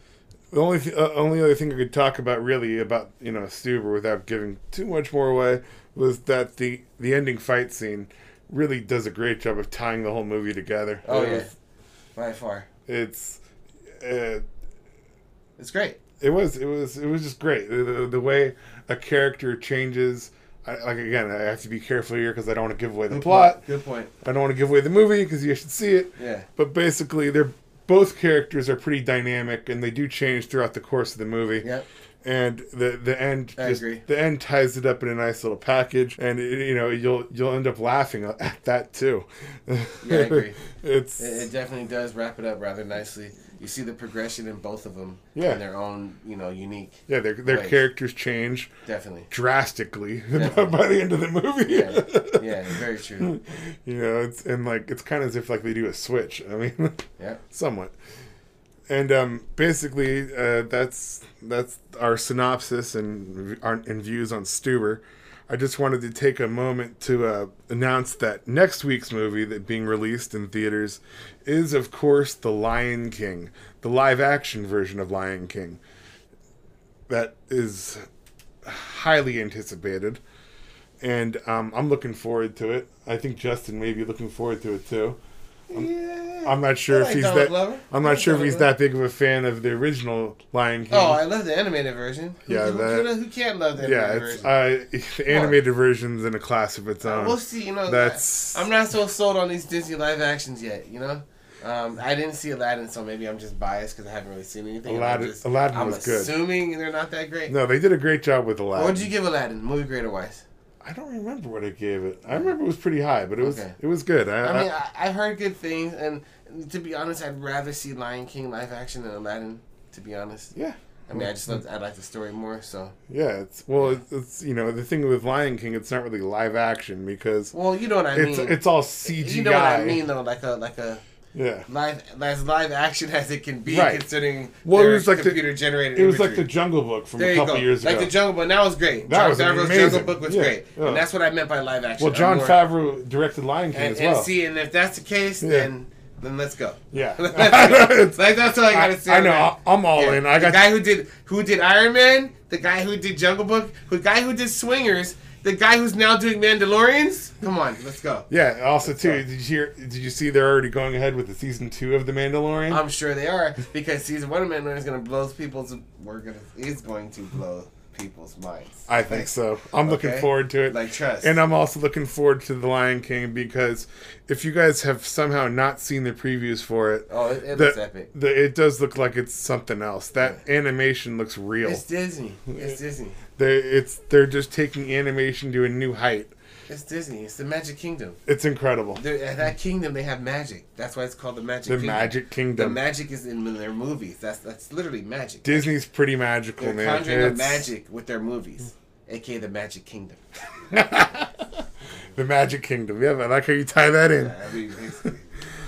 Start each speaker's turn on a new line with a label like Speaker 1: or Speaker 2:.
Speaker 1: the only th- uh, only other thing I could talk about really about you know Stuber without giving too much more away was that the the ending fight scene really does a great job of tying the whole movie together.
Speaker 2: Oh
Speaker 1: It
Speaker 2: yeah,
Speaker 1: was-
Speaker 2: by far,
Speaker 1: it's. Uh,
Speaker 2: it's great.
Speaker 1: it was it was it was just great the, the, the way a character changes I, like again i have to be careful here because i don't want to give away the
Speaker 2: Good
Speaker 1: plot
Speaker 2: point. Good point.
Speaker 1: i don't want to give away the movie because you should see it
Speaker 2: Yeah.
Speaker 1: but basically they're both characters are pretty dynamic and they do change throughout the course of the movie
Speaker 2: Yep.
Speaker 1: and the the end
Speaker 2: I
Speaker 1: just,
Speaker 2: agree.
Speaker 1: the end ties it up in a nice little package and it, you know you'll you'll end up laughing at that too yeah
Speaker 2: I agree.
Speaker 1: it's
Speaker 2: It, it definitely does wrap it up rather nicely. You see the progression in both of them.
Speaker 1: Yeah.
Speaker 2: In their own, you know, unique.
Speaker 1: yeah their, their
Speaker 2: Right.
Speaker 1: characters change
Speaker 2: Definitely.
Speaker 1: drastically
Speaker 2: Definitely.
Speaker 1: by the end of the movie
Speaker 2: Yeah. yeah. Very true.
Speaker 1: You know, it's and like it's kind of as if like they do a switch. I mean,
Speaker 2: Yep.
Speaker 1: somewhat. And um, basically, uh, that's that's our synopsis and our and views on Stuber. I just wanted to take a moment to uh, announce that next week's movie that being released in theaters is, of course, The Lion King, the live-action version of Lion King. That is highly anticipated, and um, I'm looking forward to it. I think Justin may be looking forward to it too.
Speaker 2: Yeah.
Speaker 1: I'm not sure
Speaker 2: I
Speaker 1: if
Speaker 2: like
Speaker 1: he's
Speaker 2: Donald
Speaker 1: that.
Speaker 2: Glover.
Speaker 1: I'm not
Speaker 2: I like
Speaker 1: sure if
Speaker 2: Donald
Speaker 1: he's
Speaker 2: Glover.
Speaker 1: that big of a fan of the original Lion King.
Speaker 2: Oh, I love the animated version. Who,
Speaker 1: Yeah,
Speaker 2: who,
Speaker 1: that-
Speaker 2: could- who can't love the animated
Speaker 1: yeah, it's,
Speaker 2: version? Uh,
Speaker 1: uh, the animated version's in a class of its own.
Speaker 2: we'll see. You know,
Speaker 1: that's-
Speaker 2: I, am not so sold on these Disney live actions yet. You know, um, I didn't see Aladdin, so maybe I'm just biased because I haven't really seen anything. and I'm
Speaker 1: Aladdin-
Speaker 2: just-
Speaker 1: Aladdin
Speaker 2: I'm
Speaker 1: was good.
Speaker 2: assuming they're not that great.
Speaker 1: No, they did a great job with
Speaker 2: What
Speaker 1: Aladdin.
Speaker 2: would you give Aladdin, movie grade or wise?
Speaker 1: I don't remember what I gave it. I remember it was pretty high, but it was
Speaker 2: Okay.
Speaker 1: it was good. I,
Speaker 2: I mean,
Speaker 1: I-
Speaker 2: I, I heard good things, and to be honest, I'd rather see Lion King live action than Aladdin. To be honest,
Speaker 1: yeah,
Speaker 2: I mean, I just loved, I like the story more. So,
Speaker 1: yeah. It's well, it's, it's you know the thing with Lion King, it's not really live action because
Speaker 2: well, you know what I mean.
Speaker 1: it's it's all CGI.
Speaker 2: You know what I mean, though, like a like a
Speaker 1: Yeah.
Speaker 2: live as live action as it can be,
Speaker 1: Right.
Speaker 2: considering
Speaker 1: Well, it
Speaker 2: their
Speaker 1: was like the-
Speaker 2: computer generated.
Speaker 1: It was like
Speaker 2: imagery.
Speaker 1: the Jungle Book from
Speaker 2: there
Speaker 1: a
Speaker 2: you
Speaker 1: couple
Speaker 2: go.
Speaker 1: years
Speaker 2: like
Speaker 1: ago.
Speaker 2: the Jungle Book, and that was great.
Speaker 1: That
Speaker 2: John
Speaker 1: was
Speaker 2: Favreau's
Speaker 1: amazing.
Speaker 2: Jungle Book was
Speaker 1: Yeah,
Speaker 2: great,
Speaker 1: yeah.
Speaker 2: and that's what I meant by live action.
Speaker 1: well,
Speaker 2: I'm
Speaker 1: John
Speaker 2: more-
Speaker 1: Favreau directed Lion King
Speaker 2: and,
Speaker 1: as well.
Speaker 2: and see, and if that's the case,
Speaker 1: Yeah.
Speaker 2: then then let's go.
Speaker 1: yeah,
Speaker 2: like that's all I
Speaker 1: I,
Speaker 2: gotta say.
Speaker 1: I
Speaker 2: on
Speaker 1: know.
Speaker 2: that.
Speaker 1: I- I'm all
Speaker 2: Yeah,
Speaker 1: in. I
Speaker 2: the
Speaker 1: got
Speaker 2: guy who did who did Iron Man, the guy who did Jungle Book, the guy who did Swingers, the guy who's now doing Mandalorians. Come on, let's go.
Speaker 1: Yeah. Also, too, did you hear? Did you see they're already going ahead with the season two of The Mandalorian?
Speaker 2: I'm sure they are because season one of Mandalorian is gonna blow people's. We're gonna is going to blow people's minds.
Speaker 1: I think so. I'm looking
Speaker 2: okay.
Speaker 1: forward to it.
Speaker 2: Like trust.
Speaker 1: and I'm also looking forward to The Lion King because if you guys have somehow not seen the previews for it,
Speaker 2: oh, it, it
Speaker 1: the-
Speaker 2: looks epic.
Speaker 1: the- it does look like it's something else. That animation looks real.
Speaker 2: It's Disney. It's Disney.
Speaker 1: They, it's they're just taking animation to a new height.
Speaker 2: It's Disney. It's the Magic Kingdom.
Speaker 1: It's incredible.
Speaker 2: They're, at that kingdom, they have magic. That's why it's called the Magic.
Speaker 1: The
Speaker 2: Kingdom.
Speaker 1: Magic
Speaker 2: The
Speaker 1: Kingdom.
Speaker 2: magic is in their movies. That's that's literally magic.
Speaker 1: Disney's pretty magical,
Speaker 2: They're
Speaker 1: man.
Speaker 2: conjuring up
Speaker 1: It's-
Speaker 2: magic with their movies, aka the Magic Kingdom.
Speaker 1: The Magic Kingdom. Yeah, I like how you tie that in.
Speaker 2: I mean, basically.